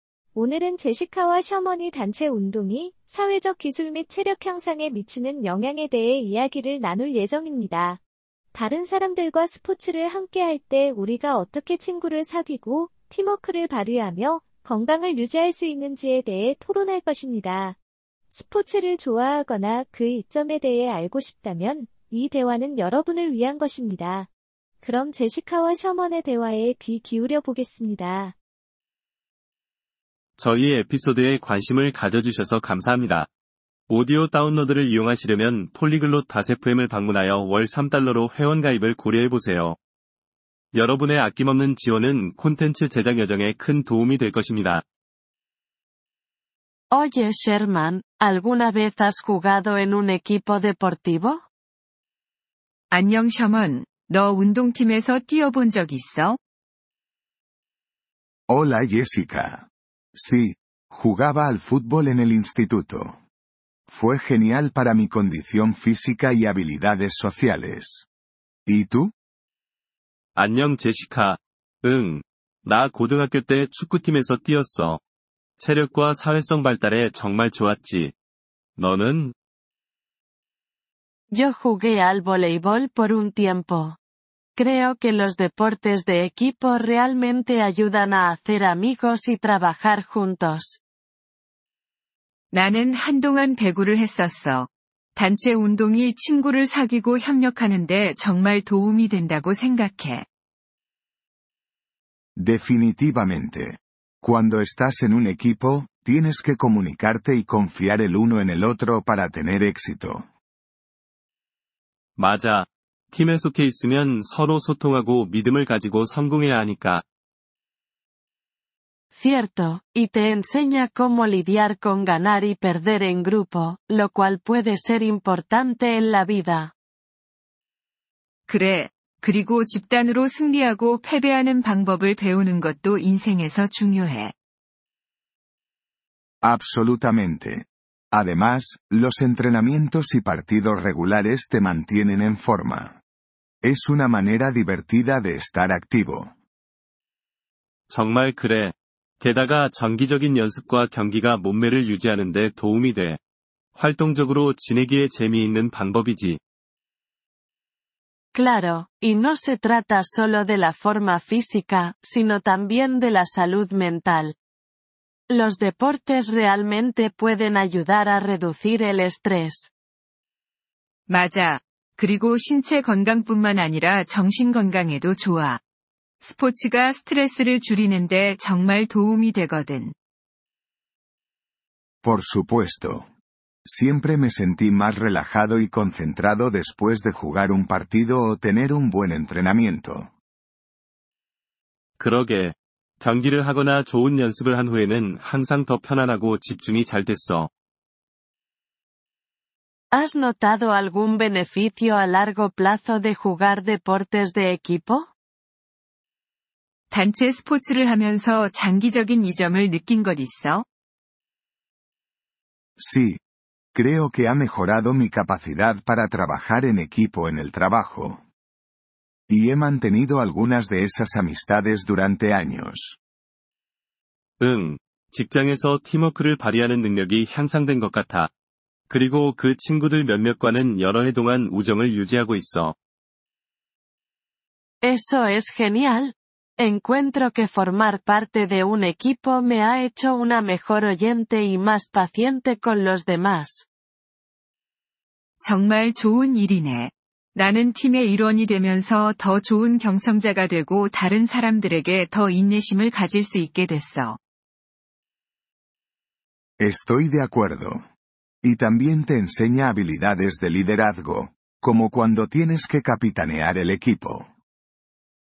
오늘은 제시카와 셔먼이 단체 운동이 사회적 기술 및 체력 향상에 미치는 영향에 대해 이야기를 나눌 예정입니다. 다른 사람들과 스포츠를 함께 할 때 우리가 어떻게 친구를 사귀고 팀워크를 발휘하며 건강을 유지할 수 있는지에 대해 토론할 것입니다. 스포츠를 좋아하거나 그 이점에 대해 알고 싶다면 이 대화는 여러분을 위한 것입니다. 그럼 제시카와 셔먼의 대화에 귀 기울여 보겠습니다. 저희 에피소드에 관심을 가져주셔서 감사합니다. 오디오 다운로드를 이용하시려면 폴리글롯 다세프엠을 방문하여 월 3달러로 회원가입을 고려해보세요. 여러분의 아낌없는 지원은 콘텐츠 제작 여정에 큰 도움이 될 것입니다. Oye Sherman, ¿alguna vez has jugado en un equipo deportivo? 안녕 셔먼, 너 운동팀에서 뛰어본 적 있어? Hola Jessica. Sí, jugaba al fútbol en el instituto. Fue genial para mi condición física y habilidades sociales. ¿Y tú? 안녕 제시카. 응. 나 고등학교 때 축구팀에서 뛰었어. 체력과 사회성 발달에 정말 좋았지. 너는? Yo jugué al voleibol por un tiempo. Creo que los deportes de equipo realmente ayudan a hacer amigos y trabajar juntos. 나는 한동안 배구를 했었어. 단체 운동이 친구를 사귀고 협력하는데 정말 도움이 된다고 생각해. Definitivamente. Cuando estás en un equipo, tienes que comunicarte y confiar el uno en el otro para tener éxito. 맞아. 팀에 속해 있으면 서로 소통하고 믿음을 가지고 성공해야 하니까. Cierto, y te enseña cómo lidiar con ganar y perder en grupo, lo cual puede ser importante en la vida. 그래, 그리고 집단으로 승리하고 패배하는 방법을 배우는 것도 인생에서 중요해. Absolutamente. Además, los entrenamientos y partidos regulares te mantienen en forma. Es una manera divertida de estar activo. 정말 그래. 게다가 정기적인 연습과 경기가 몸매를 도움이 돼. 활동적으로 지내기에 재미있는 방법이지. Claro, y no se trata solo de la forma física, sino también de la salud mental. Los deportes realmente pueden ayudar a reducir el estrés. 맞아. 그리고 신체 건강뿐만 아니라 정신 건강에도 좋아. 스포츠가 스트레스를 줄이는데 정말 도움이 되거든. Por supuesto. Siempre me sentí más relajado y concentrado después de jugar un partido o tener un buen entrenamiento. 그러게. 경기를 하거나 좋은 연습을 한 후에는 항상 더 편안하고 집중이 잘 됐어. ¿Has notado algún beneficio a largo plazo de jugar deportes de equipo? 하면서 장기적인 이점을 느낀 것 있어? Sí. Creo que ha mejorado mi capacidad para trabajar en equipo en el trabajo. Y he mantenido algunas de esas amistades durante años. 그리고 그 친구들 몇몇과는 여러 해 동안 우정을 유지하고 있어. Eso es genial. Encuentro que formar parte de un equipo me ha hecho una mejor oyente y más paciente con los demás. 정말 좋은 일이네. 나는 팀의 일원이 되면서 더 좋은 경청자가 되고 다른 사람들에게 더 인내심을 가질 수 있게 됐어. Estoy de acuerdo. Y también te enseña habilidades de liderazgo, como cuando tienes que capitanear el equipo.